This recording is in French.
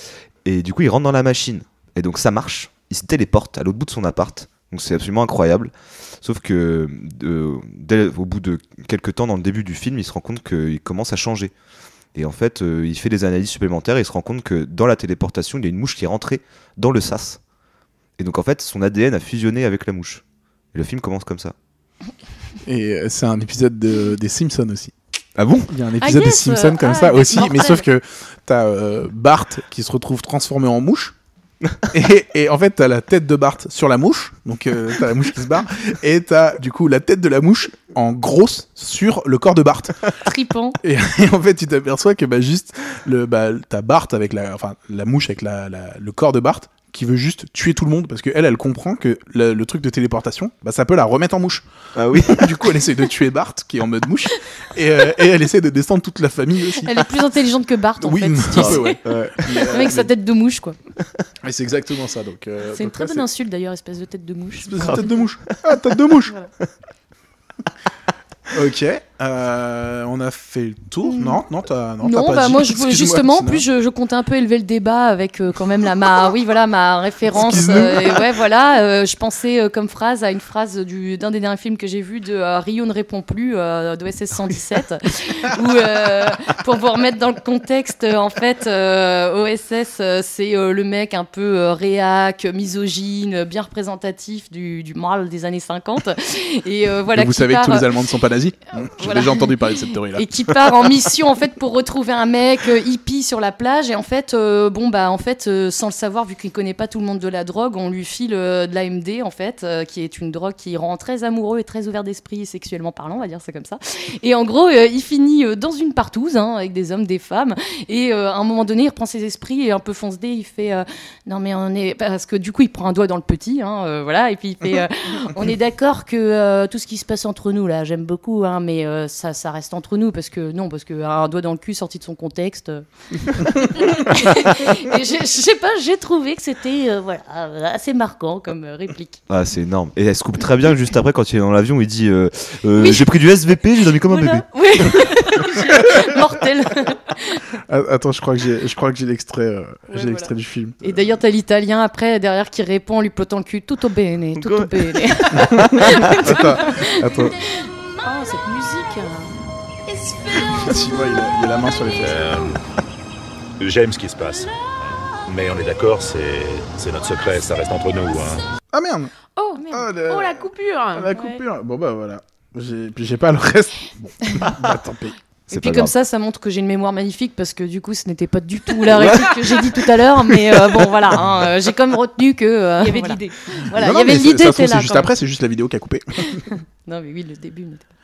Et du coup il rentre dans la machine. Et donc ça marche. Il se téléporte à l'autre bout de son appart. Donc c'est absolument incroyable. Sauf que au bout de quelques temps dans le début du film il se rend compte qu'il commence à changer et en fait euh, il fait des analyses supplémentaires et il se rend compte que dans la téléportation il y a une mouche qui est rentrée dans le sas et donc en fait son ADN a fusionné avec la mouche et le film commence comme ça Et euh, c'est un épisode de- des Simpsons aussi. ah bon? Il y a un épisode yes, des Simpsons euh, comme ah, ça aussi, mortel. mais sauf que t'as euh, Bart qui se retrouve transformé en mouche. et, et en fait, t'as la tête de Bart sur la mouche, donc euh, t'as la mouche qui se barre, et t'as du coup la tête de la mouche en grosse sur le corps de Bart. Tripant. Et, et en fait, tu t'aperçois que bah, juste le bah, t'as Bart avec la, enfin la mouche avec la, la- le corps de Bart qui veut juste tuer tout le monde parce que elle, elle comprend que le, le truc de téléportation, bah, ça peut la remettre en mouche. ah oui du coup, elle essaie de tuer Bart qui est en mode mouche, et, euh, et elle essaie de descendre toute la famille aussi. Elle est plus intelligente que Bart, en oui, fait. peu, sais. ouais. Mais, euh, Avec sa tête de mouche, quoi. mais c'est exactement ça. Donc, euh, C'est une très là, bonne insulte, d'ailleurs, espèce de tête de mouche. espèce de tête de mouche. Ah, tête de mouche. Voilà. ok. Euh, on a fait le tour. Non, non, t'as non, t'as Non, pas bah dit. moi je, justement, en plus je, je comptais un peu élever le débat avec euh, quand même la ma oui voilà ma référence. Euh, et ouais voilà, euh, je pensais comme phrase à une phrase du d'un des derniers films que j'ai vu de Rio ne répond plus euh, d'OSS 117 où pour vous remettre dans le contexte en fait euh, OSS c'est le mec un peu réac, misogyne, bien représentatif du, du mal des années 50 et euh, voilà Et vous savez que tous les Allemands ne sont pas nazis voilà. déjà entendu parler de cette théorie-là. et qui part en mission en fait pour retrouver un mec euh, hippie sur la plage et en fait euh, bon bah en fait euh, sans le savoir vu qu'il connaît pas tout le monde de la drogue on lui file euh, de l'AMD en fait qui est une drogue qui rend très amoureux et très ouvert d'esprit sexuellement parlant on va dire ça comme ça et en gros il finit dans une partouze hein, avec des hommes des femmes et à un moment donné il reprend ses esprits et un peu fonce dé il fait non mais on est parce que du coup il prend un doigt dans le petit hein, voilà et puis il fait on est d'accord que tout ce qui se passe entre nous là j'aime beaucoup hein, mais euh, ça ça reste entre nous parce que non parce que un doigt dans le cul sorti de son contexte euh. et je sais pas j'ai trouvé que c'était euh, voilà assez marquant comme réplique Ah, c'est énorme. Et elle se coupe très bien juste après quand il est dans l'avion. Il dit euh, euh, Oui. J'ai pris du SVP, j'ai dormi comme un Voilà. bébé. oui mortel Ah, Attends, je crois que j'ai, je crois que j'ai l'extrait, euh, j'ai voilà. l'extrait du film. et d'ailleurs t'as l'italien après derrière qui répond en lui plottant le cul tutto bene tutto bene Attends, attends. Oh, cette musique. Simon, il a, il a la main sur les fesses. Euh, J'aime ce qui se passe. Mais on est d'accord, c'est notre secret, ça reste entre nous. Hein. Ah merde Oh, Ah, le- oh la coupure. La coupure Bon bah voilà. J'ai... Puis j'ai pas le reste. Bon, bah tant pis. C'est Et puis comme grave. ça, ça montre que j'ai une mémoire magnifique parce que du coup, ce n'était pas du tout la réplique que j'ai dit tout à l'heure, mais euh, bon voilà, hein, euh, j'ai comme retenu que euh, Il y avait de voilà. l'idée. Voilà, Non, il y avait mais l'idée, c'est là. c'est juste quand même. après, c'est juste la vidéo qui a coupé. Non mais oui, le début. pas-